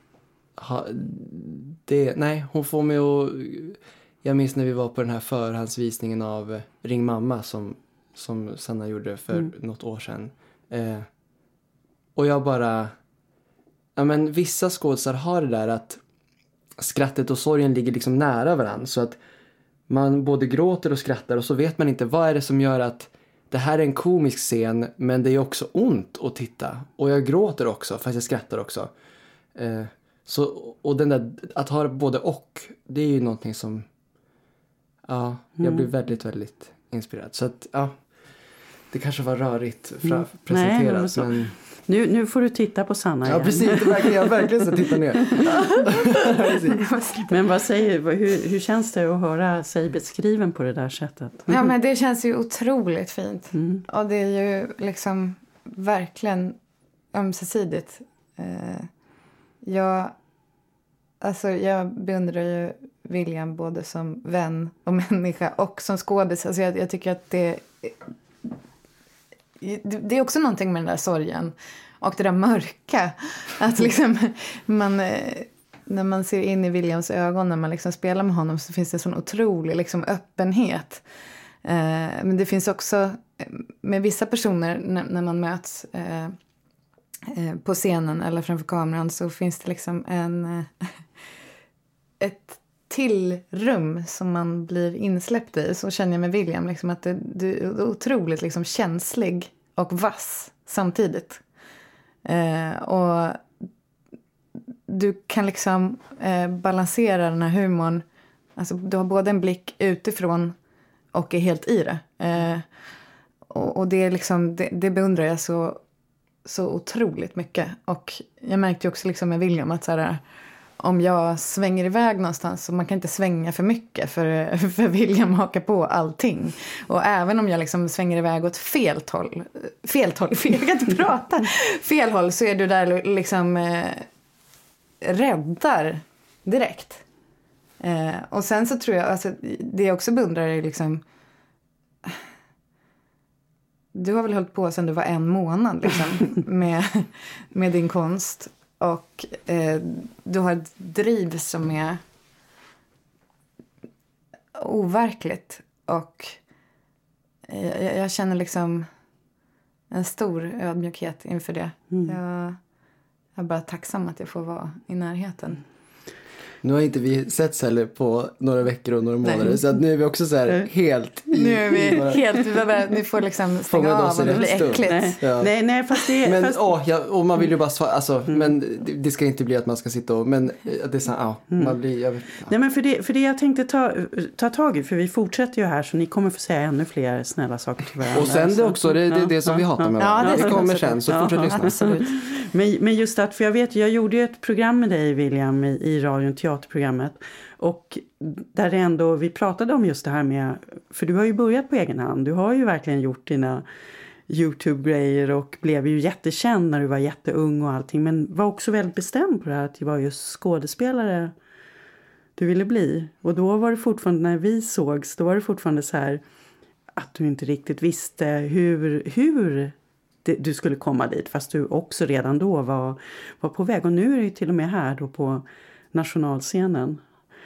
ha, det, nej, hon får mig att... Jag minns när vi var på den här förhandsvisningen av Ring mamma som, som Sanna gjorde för mm. något år sedan. Eh, och jag bara... Ja, men vissa skådisar har det där att skrattet och sorgen ligger liksom nära varandra. Så att man både gråter och skrattar och så vet man inte vad är det som gör att det här är en komisk scen men det är också ont att titta. Och jag gråter också fast jag skrattar också. Eh, så, och den där, att ha både och, det är ju någonting som, ja, jag mm. blir väldigt, väldigt inspirerad. Så att, ja, det kanske var rörigt fra, presenterat. Nej, men, nu, nu får du titta på Sanna igen. Ja precis, det verkligen, jag verkligen ska titta ner. men vad säger, hur, hur känns det att höra sig beskriven på det där sättet? Ja men det känns ju otroligt fint. Mm. Och det är ju liksom verkligen ömsesidigt. Eh, jag, alltså jag beundrar ju William både som vän och människa och som skådis. Alltså jag, jag tycker att det det är också någonting med den där sorgen och det där mörka. Att liksom man, eh, när man ser in i Williams ögon när man liksom spelar med honom så finns det en sån otrolig liksom öppenhet. Eh, men det finns också eh, med vissa personer när, man möts på scenen eller framför kameran så finns det liksom en, ett till rum som man blir insläppt i. Så känner jag med William, liksom, att det, du är otroligt liksom, känslig och vass samtidigt. Eh, och du kan liksom eh, balansera den här humorn. Alltså, du har både en blick utifrån och är helt i det. Eh, och, och, det, är liksom, det, det beundrar jag så, så otroligt mycket. Och jag märkte också liksom med William att så här, om jag svänger iväg någonstans, och man kan inte svänga för mycket för, för William hakar på allting. Och även om jag liksom svänger iväg åt fel håll, fel håll, fel, jag kan inte prata, fel håll så är du där liksom eh, räddar direkt. Eh, och sen så tror jag, alltså, det jag också beundrar är liksom du har väl hållit på sedan du var en månad liksom, med, med din konst. Och eh, du har ett driv som är overkligt. Och eh, jag, jag, känner liksom en stor ödmjukhet inför det. Mm. Jag, jag är bara tacksam att jag får vara i närheten. Nu har inte vi setts heller på några veckor och några månader Nej. så att nu är vi också så här helt i, Nu är vi bara... helt, vi, bara, vi får liksom stänga av och det blir äckligt. Nej. Ja. Nej, nej, fast det Men fast... åh, ja, och man vill ju bara svara, alltså, mm. men det, det, ska inte bli att man ska sitta och, men eh, det är så ja, mm. man blir, jag, ja. Nej men för det, för det jag tänkte ta, ta tag i, för vi fortsätter ju här så ni kommer få säga ännu fler snälla saker till varandra. Och sen det också, det, det, det som vi hatar med varandra. Ja, det, det kommer sen, så fortsätt lyssna. Absolut. Men, men just att, för jag vet, jag gjorde ju ett program med dig William i, i radion, teaterprogrammet. Och där det ändå, vi pratade om just det här med, för du har ju börjat på egen hand. Du har ju verkligen gjort dina Youtube-grejer och blev ju jättekänd när du var jätteung och allting. Men var också väldigt bestämd på det här att det var just skådespelare du ville bli. Och då var det fortfarande, när vi sågs, då var det fortfarande så här att du inte riktigt visste hur, hur det, du skulle komma dit. Fast du också redan då var, var på väg. Och nu är du till och med här då på nationalscenen.